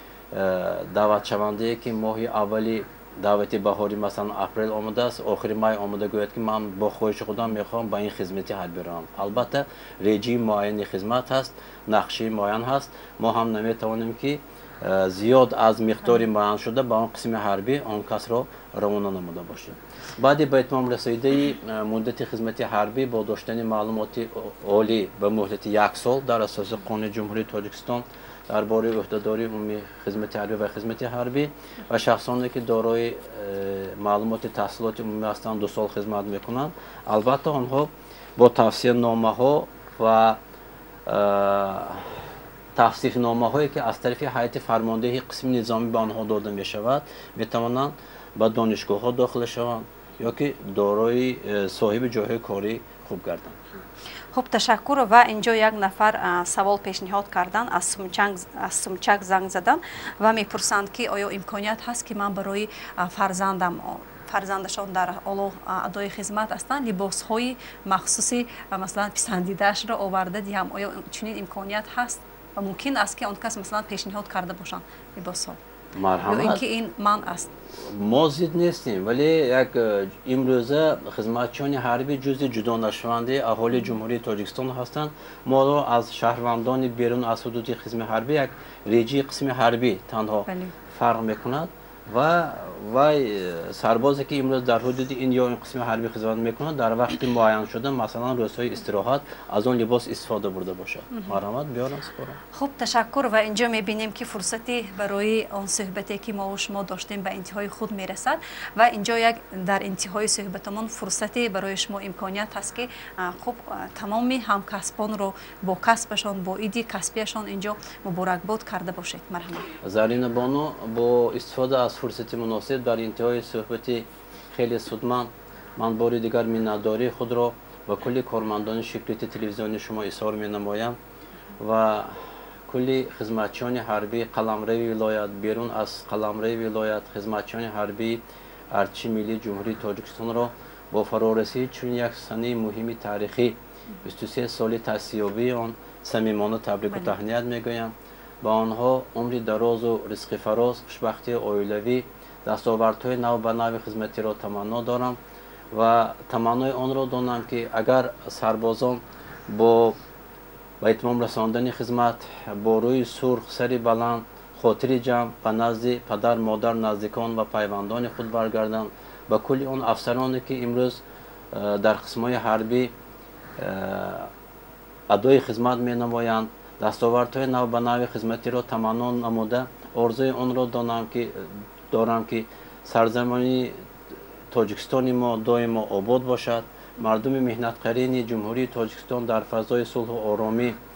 э, даъватшавандае ки моҳи аввали даъвати баҳорӣ масалан апрел омадааст охири май омада гӯяд ки ман бо хоҳиши худам мехоҳам ба ин хизмати ҳарбӣ роам албатта реҷии муайяни хизмат ҳаст нақшии муайян ҳаст. Мо ҳам наметавонем ки зиёд аз миқдори муайян шуда ба он қисми ҳарбӣ он касро равона намуда бошем. Баъди ба итмом расоидаи э, муддати хизмати ҳарбӣ бо доштани маълумоти олӣ ба муҳлати як сол дар асоси қонуни ҷумҳурии тоҷикистон дар бораи ӯҳдадории умумии хизмати ҳарбӣ ва хизмати ҳарбӣ ва шахсоне ки дорои э, маълумоти таҳсилоти умумӣ ҳастанд ду сол хизмат мекунанд. Албатта онҳо бо тавсияномаҳо ва э, тавсифномаҳое ки аз тарафи ҳайати фармондеҳии қисми низомӣ ба онҳо дода мешавад метавонанд ба донишгоҳҳо дохила шаванд ё ки дорои э, соҳиби ҷойҳои корӣ хуб гарданд. Хуб ташаккур ва инҷо як нафар савол пешниҳод карданд аз сумчак занг заданд ва мепурсанд ки оё имконият ҳаст ки ман барои фарзандам фарзандашон дар оло адои хизмат ҳастанд либосҳои махсуси масалан писандидаашро оварда диҳам оё чунин имконият ҳаст ва мумкин аст ки он кас масалан пешниҳод карда бошанд либосҳо ё ин ки ин ман аст. Мо зид нестем вале як э, имрӯза хизматчиёни ҳарбӣ ҷузъи ҷудонашавандаи аҳолии ҷумҳурии тоҷикистон ҳастанд. Моро аз шаҳрвандони берун аз ҳудуди хизми ҳарбӣ як реҷии қисми ҳарбӣ танҳо фарқ мекунад ва вай э, сарбозе ки имрӯз дар ҳудуди ин ё ин қисми ҳарбӣ хизмат мекунад дар вақти муайяншуда масалан рӯзҳои истироҳат аз он либос истифода бурда бошад. Марҳамат биёрам супорам хуб ташаккур. Ва инҷо мебинем ки фурсати барои он суҳбате ки мо шумо доштем ба интиҳои худ мерасад. Ва инҷо як дар интиҳои суҳбатамон фурсате барои шумо имконият ҳаст ки хуб тамоми ҳамкасбонро бо касбашон бо иди касбияшон инҷо муборакбод карда бошед. Марҳамат. Зарина боно бо истифода аз фурсати муносиб дар интиҳои суҳбати хеле судманд ман бори дигар миннатдории худро ва кулли кормандони шикрити телевизиони шумо изҳор менамоям ва кулли хизматчиёни ҳарбӣ қаламрави вилоят берун аз қаламрави вилоят хизматчиёни ҳарбӣ арчи миллии ҷумҳурии тоҷикистонро бо фарорасии чунин як санаи муҳими таърихӣ бисту се соли таъсисёбии он самимона табрику таҳният мегӯям ба онҳо умри дарозу ризқи фароз хушбахтии оилавӣ дастовардҳои нав ба нави хизматиро таманно дорам ва таманнои онро донам ки агар сарбозон бо ба итмом расондани хизмат бо рӯи сурх сари баланд хотири ҷамъ ба назди падар модар наздикон ва пайвандони худ баргарданд ба кулли он афсароне ки имрӯз э, дар қисмҳои ҳарбӣ э, адои хизмат менамоянд дастовардҳои нав ба нави хизматиро таманно намуда орзуи онро дорам ки сарзамини тоҷикистони мо доимо обод бошад. Мардуми меҳнатқарини ҷумҳурии тоҷикистон дар фазои сулҳу оромӣ